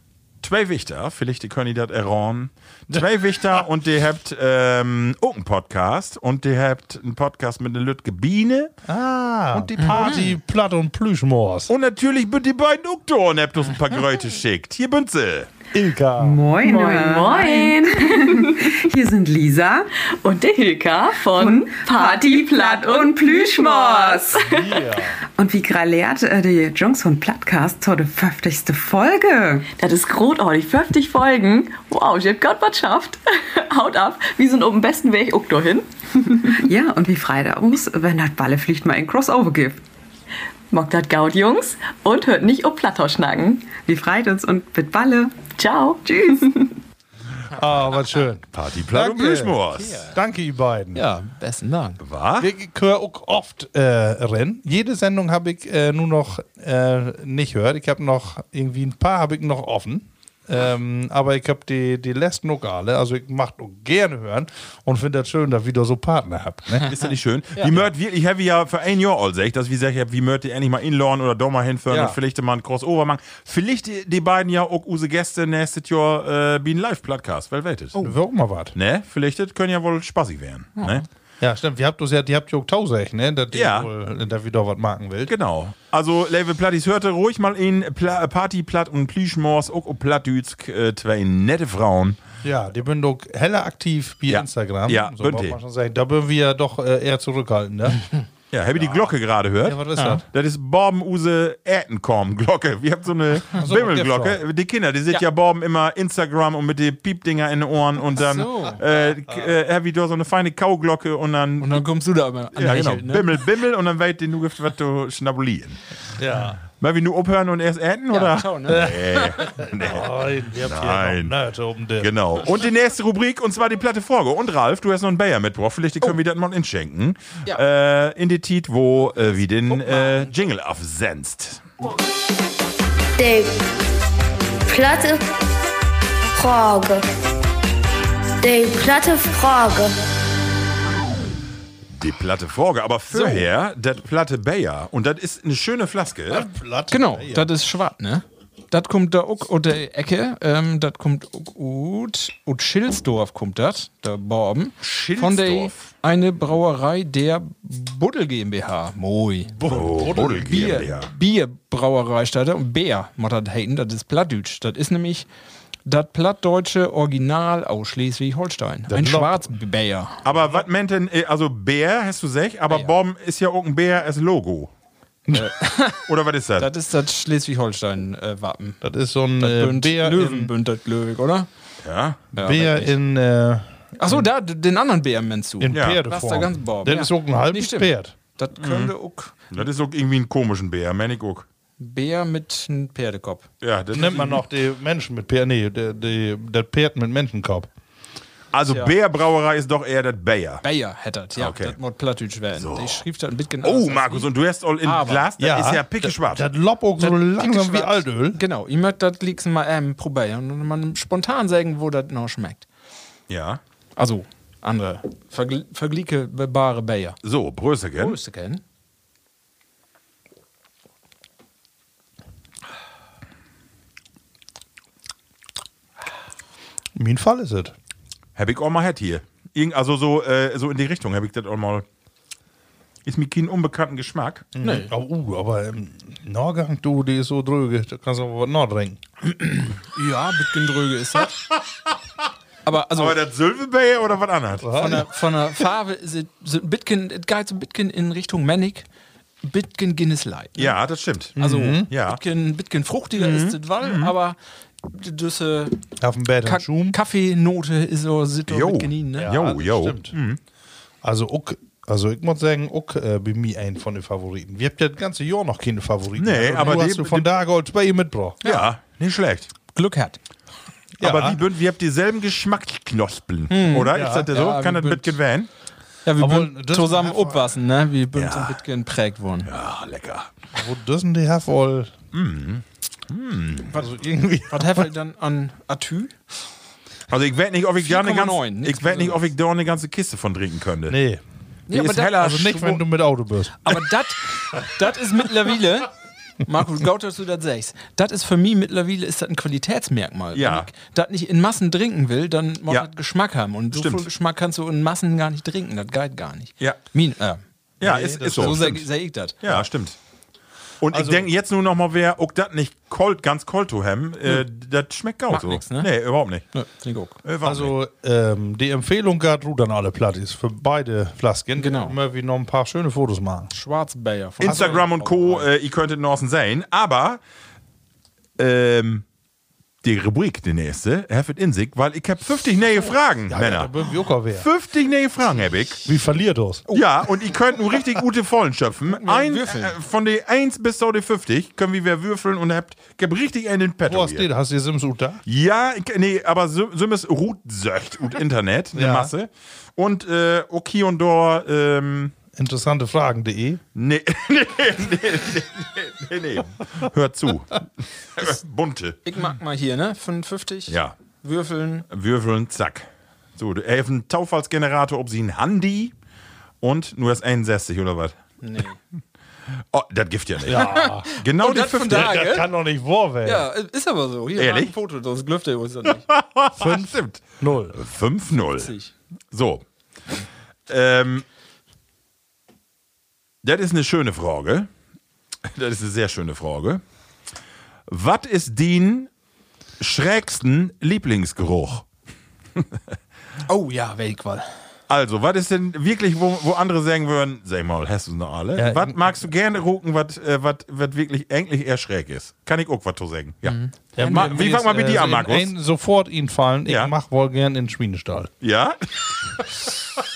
Zwei Wichter, vielleicht die können die das erraten. Zwei Wichter und die habt ähm, auch einen Podcast. Und die habt einen Podcast mit einer Lütke Biene. Ah, und die Mhm. Party Platt und Plüschmoors. Und natürlich bünd die beiden Uktoren habt uns ein paar Gröte schickt. Hier bünd sie. Ilka. Moin, Moin, moin. Hier sind Lisa. Und der Hilka von Party, Platt und Plüschmaus. Und wie gralert äh, die Jungs von Plattcast zur 50. Folge? Das ist großartig. 50 Folgen. Wow, ich hab Gott was schafft. Haut ab. Wir sind auf dem besten Weg auch dahin. Ja, und wie frei da aus, wenn das Balle fliegt mal ein Crossover gibt. Mockt dat Gaut, Jungs. Und hört nicht auf Plattau schnacken. Wie freit uns und mit Balle. Ciao. Tschüss. Ah, was schön. Party, Platt und Danke. Plüschmoors. Danke, ihr beiden. Ja, besten Dank. War? Ich höre auch oft äh, Rennen. Jede Sendung habe ich äh, nur noch äh, nicht gehört. Ich habe noch irgendwie ein paar habe ich noch offen. Ähm, aber ich habe die, die letzten auch alle. Also ich mache auch gerne hören und finde das schön, dass ihr da so Partner habt. Ne? Ist das nicht schön? Wie mört wir, ich habe ja für ein Jahr all gesagt, dass wir gesagt haben, wie mört ihr endlich mal inlorn oder doch mal hinführen Ja. und vielleicht mal ein Crossover machen. Vielleicht die, die beiden ja auch use Gäste nächstes Jahr äh, wie ein Live-Podcast, weil welches? Oh. Wir auch mal was. Ne? Vielleicht das können ja wohl spaßig werden. Ne? Ja, stimmt. Ihr habt das ja, die habt ihr auch tausend, ne? Dass ihr Ja. wohl, dass ihr da was machen wollt. Genau. Also, Level Plattis hörte ruhig mal in Pla Partyplatt und Plüschmors, auch auf Plattdütsk, äh, zwei nette Frauen. Ja, die sind doch heller aktiv wie Ja. Instagram. Ja, so sind muss die. man schon sagen. Da bin wir ja doch äh, eher zurückhaltend. Ne? Ja, habe ich die Glocke gerade gehört? Ja, was ist ja. das? Das ist Borbenuse Ätenkorn-Glocke. Wir haben so eine so, mit der Bimmelglocke. Die Kinder, die sind ja. Ja. Borben immer Instagram und mit den Piepdinger in den Ohren und dann so. äh, k- äh, Heavy Door so eine feine Kauglocke und dann. Und dann kommst du da immer ja, genau. anhecheln, ne? Bimmel, Bimmel und dann weißt du, du gibst, was du schnabulieren. Ja. Mal wie nur abhören und erst enden, oder? schau, ne? Nee. nee. Oh, Nein, wir haben hier Nein. noch Nerd oben drin. Genau. Und die nächste Rubrik, und zwar die platte Folge. Und Ralf, du hast noch einen Bayer mitgebracht. Vielleicht können wir das mal inschenken. Äh, in die Tit, wo äh, wie den äh, Jingle aufsenzt. Die platte Frage. Die platte Frage. Die platte Folge. Aber vorher, das platte Bayer. Und das ist eine schöne Flaske. Platte. Genau, das ist schwarz, ne? Das kommt da auch aus der Ecke. Ähm, das kommt auch aus, aus Schilsdorf, kommt das, der Borben. Von der Schilsdorf? eine Brauerei der Buddel GmbH. Moi. Oh, Buddel Bier, GmbH. Bierbrauerei statt und Bär macht das haten, das ist Plattdütsch. Das ist nämlich das plattdeutsche Original aus Schleswig-Holstein. Ein Schwarzbär. Aber was meint denn, äh, also Bär, hast du sech, aber Bomben ist ja auch ein Bär als Logo. Oder was ist das? Das ist das Schleswig-Holstein-Wappen. Das ist so ein Das äh, Bünd- Bär, in, Löwenbünd, das Löwig, oder? Ja. Bär in, äh, Achso, da, d- den anderen Bär meinst du. in Ja. Das Pferdeform. ist der ganz Borben. das ja. ist auch ein Nee, halbes stimmt. Pferd. Das Mhm. könnte auch Das ist auch irgendwie ein komischen Bär, mein ich auch. Bär mit einem Pferdekopf. Ja, das Nimmt man noch die Menschen mit Pferd, nee, der, der, der Pferd mit Menschenkopf. Also Bärbrauerei ist doch eher das Bayer. Bayer hätte das, ja. Okay. Das muss plattdütsch werden. So. Ich schrieb genau da ein bisschen Oh, anders. Markus, und du hast all in Aber- Glas, das Ja. ist ja pickeschwarz. Das lopp auch so langsam wie Schwarz. Altöl. Genau, ich möchte das liegt mal ähm, probieren und man spontan sagen, wo das noch schmeckt. Ja. Also, andere vergl vergleichbare Bayer. So, Bröse, gell? Größte kennen. Mein Fall ist es. Hab ich auch mal hat hier. Irgend, also so, äh, so in die Richtung hab ich das auch mal. Ist mir kein unbekannten Geschmack. Nee. Aber, uh, aber ähm, Norgang, du, die ist so dröge, da kannst du aber was nachdenken. Ja, ein bisschen dröge ist das. Aber also Aber das Sylvebayer oder was anderes? von, der, von der Farbe ist es so ein bisschen, es geht so ein bisschen in Richtung Manic, ein bisschen Guinness Light. Ja, das stimmt. Also, Ja. ein bisschen, ein bisschen fruchtiger ist das Wall, aber diese Auf dem Bett Ka und Schum. Kaffeenote ist so, sieht doch Mhm. Jo. mit genießen, ne? Jo, das jo. Mhm. Stimmt. Also, uck, also ich muss sagen, uck, äh, bei mir ein von den Favoriten. Wir habt ja das ganze Jahr noch keine Favoriten. Nee, Und aber du die- hast du von die- da Gold bei ihr mitgebracht. Ja, nicht schlecht. Glück hat. Ja. Aber wie bünd, wir habt dieselben Geschmacksknospen, oder? Ist das so? Ja, Kann wie das mit bünd. gewähren? Ja, wir Obwohl, sind das- zusammen obwassen, ne? Wir sind Ja. so ein bisschen geprägt worden. Ah, lecker. Wo dürfen die her voll? Also irgendwie. Was haben wir dann an Atü? Also ich werd nicht, ob ich da eine ganze, 4,9, nichts ich werd nicht, ob ich da eine ganze Kiste von trinken könnte. Nee. Die ist aber da- heller Also nicht, wenn du mit Auto bist. Aber das das ist mittlerweile, Markus, gaut, dass du das sagst, das ist für mich mittlerweile ist das ein Qualitätsmerkmal. Ja. Wenn ich das nicht in Massen trinken will, dann muss Ja. das Geschmack haben. Und so Stimmt. viel Geschmack kannst du in Massen gar nicht trinken. Das geht gar nicht. Ja. Min, äh, Ja, ist, ist so. so stimmt. sag sag ich das. Ja, stimmt. Und ich denke jetzt nur noch mal, wer auch das nicht cold, ganz cold to hem, äh, das schmeckt auch Macht so. nix, ne? Nee, überhaupt nicht. Äh, Ne, find ich auch. Überhaupt nicht. Also ähm, die Empfehlung gab Rudern alle Plattis für beide Flasken. Genau. Immer wie noch ein paar schöne Fotos machen. Schwarzbayer. von- Instagram und Co., äh, ihr könntet Norsen sein, aber ähm, die Rubrik, die nächste, Hefet in sich, weil ich hab 50 neue Fragen, Männer. Da wie auch wer. 50 neue Fragen hab ich. Wie verliert das? Ja, und ihr könnt nur richtig gute Vollen schöpfen. Ein, würfeln. äh, von der 1 bis zur 50 können wir wer würfeln und habt, gebt richtig einen in den Petto. Wo hast hier. du das? Hast du Sims Ut da? Ja, ich- nee, aber Sümmes ruht söcht und Internet, eine Ja. Masse. Und äh, okay und Dor, ähm, Interessantefragen.de. nee, nee, nee, nee, nee, nee. Hört zu. Äh, Bunte. Ich mag mal hier, ne? 55. Ja. Würfeln. Würfeln, zack. So, du helfen Taufallsgenerator, ob sie ein Handy und nur das 61 oder was? Nee. Oh, das gibt ja nicht. Genau die Oh, das von 50. da, gell? kann doch nicht wahr werden. Ja, ist aber so. Hier, Ehrlich? mach ein Foto, das glüfft ihr uns doch nicht. Fünf, stimmt. Null. 5-0. Witzig. So. Ähm, das ist eine schöne Frage. Das ist eine sehr schöne Frage. Was ist dein schrägsten Lieblingsgeruch? Oh ja, Weltqual. Also, was ist denn wirklich, wo, wo andere sagen würden, sag mal, hast du noch alle? Ja, was magst du gerne gucken, was äh, was- was wirklich eigentlich eher schräg ist? Kann ich auch was zu sagen. Ja. Mhm. ja Ma, wie fang mal mit dir an, Markus? äh, Ein, sofort ihn fallen. Ich mach wohl gern in den Schmiedestall. ja?